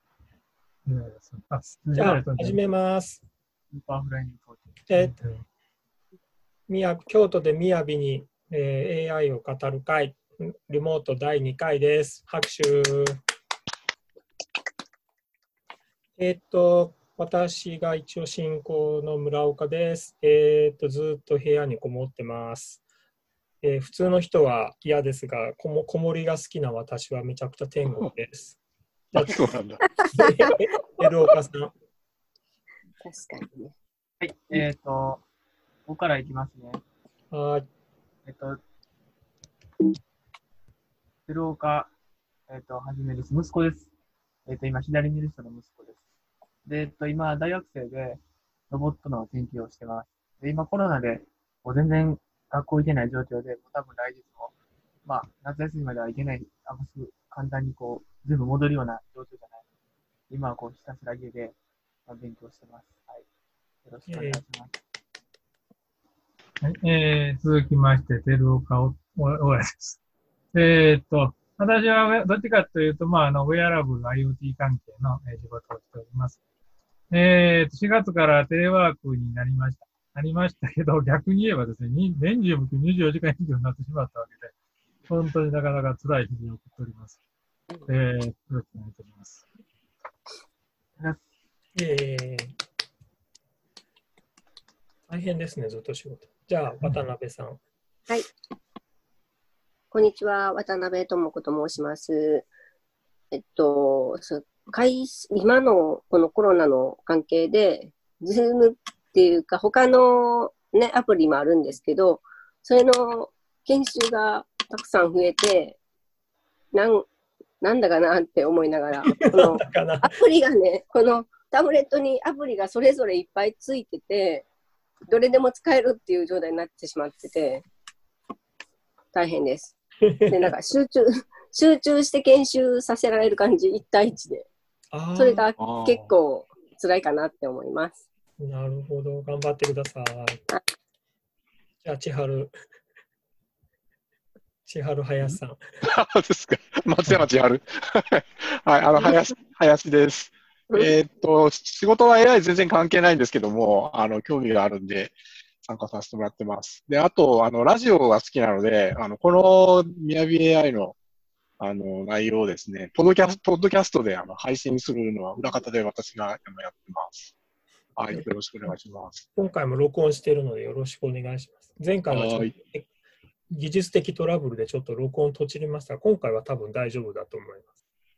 日、ね、あじゃあ、始めます。えみや京都でみやびに、えー AI を語る会、リモート第2回です。拍手。えっと、私が一応進行の村岡です。えっと、ずっと部屋にこもってます。えー普通の人は嫌ですが、こもこもりが好きな私はめちゃくちゃ天国です。あ、そうなんだ。さん。確かにね。はい、えっ、と、ここからいきますね。はい。えっ、と、鶴岡、えっ、と、はじめです。息子です。えっ、と、今、左にいる人の息子です。で、えっ、と、今、大学生で、ロボットの研究をしてます。で、今、コロナで、もう全然学校行けない状況で、もう多分来月も、まあ、夏休みまでは行けない、あんますぐ簡単にこう、全部戻るような状況じゃない。今はこう、ひたすら家で、勉強してます。はい。よろしくお願いします。はい、えー、続きまして、照岡お、お、おやです。えーっと、私はどっちかというと、まあ、あの、ウェアラブル IoT 関係のえ仕事をしております。えーっと、4月からテレワークになりました。なりましたけど、逆に言えばですね、年中無休24時間以上になってしまったわけで、本当になかなか辛い日々を送っております。えー、よろしくお願いいたします。えー大変ですね、ずっと仕事。じゃあ、渡辺さん。はい。こんにちは、渡辺智子と申します。えっと、そう会今のこのコロナの関係で、ズームっていうか、他のね、アプリもあるんですけど、それの研修がたくさん増えて、なん、なんだかなって思いながら、このアプリがね、このタブレットにアプリがそれぞれいっぱいついてて、どれでも使えるっていう状態になってしまってて、大変です。で、なんか 集中、集中して研修させられる感じ、一対一で。あーそれが結構辛いかなって思います。なるほど、頑張ってください。じゃあ、千春。千春林さん。そうですか。松山千春。はい、あの、林、林です。えーっと、仕事は AI 全然関係ないんですけども、あの、興味があるんで、参加させてもらってます。で、あと、あの、ラジオが好きなので、あの、このみやび AI の、あの、内容をですね、ポッドキャスト、ポッドキャストであの配信するのは裏方で私がやってます。はい、よろしくお願いします。今回も録音しているのでよろしくお願いします。前回は技術的トラブルでちょっと録音途中りましたが、今回は多分大丈夫だと思います。